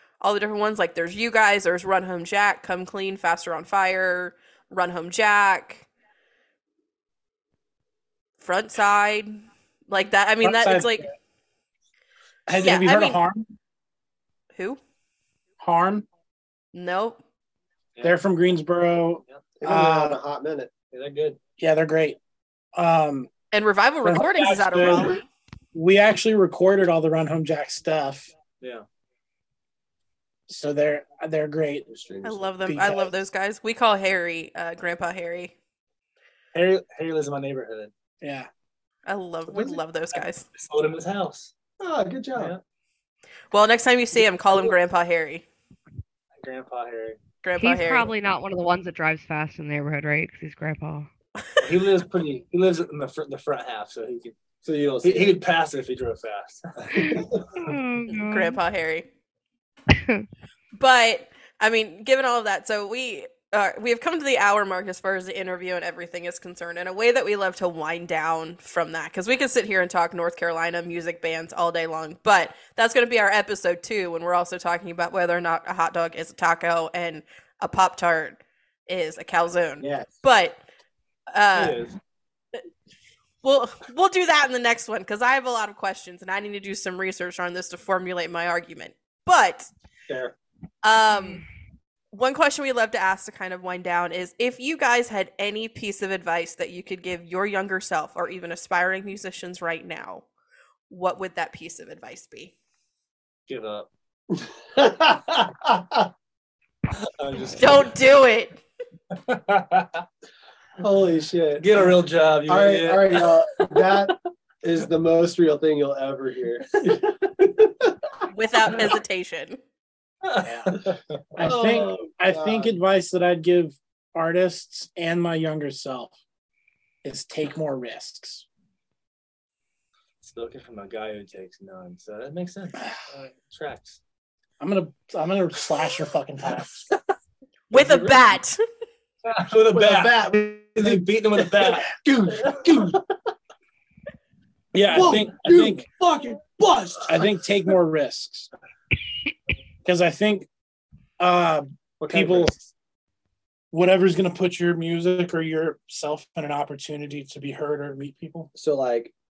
all the different ones like there's you guys, there's Run Home Jack, Come Clean, Faster on Fire, Run Home Jack, Front Side, like that. I mean Front that it's Side's like Has, Yeah, have you I heard mean- of Harm? who? Harm. Nope. Yeah. They're from Greensboro. They've been around Uh, a hot minute. Yeah, they're good. Yeah, they're great. Um, And Revival Run Home Recordings is Jack's out of good. Raleigh. we actually recorded all the Run Home Jack stuff, Yeah. so they're they're great. Uh, I love them. I Because- love those guys. We call Harry uh, Grandpa Harry. Harry, Harry lives in my neighborhood. Yeah, I love we Was it- love those guys. I sold him his house. Oh, good job. Yeah. Well, next time you see him, call him Grandpa Harry. Grandpa Harry. Grandpa He's Harry. probably not one of the ones that drives fast in the neighborhood, right? Because he's grandpa. He lives pretty. He lives in the front, the front half, so he could So you don't see he, he could pass if he drove fast. Oh, God. Grandpa Harry. but I mean, given all of that, so we uh, we have come to the hour mark as far as the interview and everything is concerned, in a way that we love to wind down from that because we could sit here and talk North Carolina music bands all day long, but that's going to be our episode two when we're also talking about whether or not a hot dog is a taco and a pop tart is a calzone. Yes. But uh, He is. We'll we'll do that in the next one because I have a lot of questions and I need to do some research on this to formulate my argument. But Fair. um, one question we love to ask to kind of wind down is if you guys had any piece of advice that you could give your younger self or even aspiring musicians right now, what would that piece of advice be? Give up. I'm just Don't do it. Holy shit. Get a real job. You All right, idiot. all right, y'all. That is the most real thing you'll ever hear. Without hesitation. yeah. I think Oh, I God. think advice that I'd give artists and my younger self is take more risks. Spoken from a guy who takes none, so that makes sense. Uh, tracks. I'm gonna I'm gonna slash your fucking tires. With a bat. With a With bat. a bat. They beating him with a bat. Dude, dude, Yeah, I whoa, think I dude, think fucking bust. I think take more risks because I think uh, What kind of people person? whatever's gonna put your music or yourself in an opportunity to be heard or meet people. So like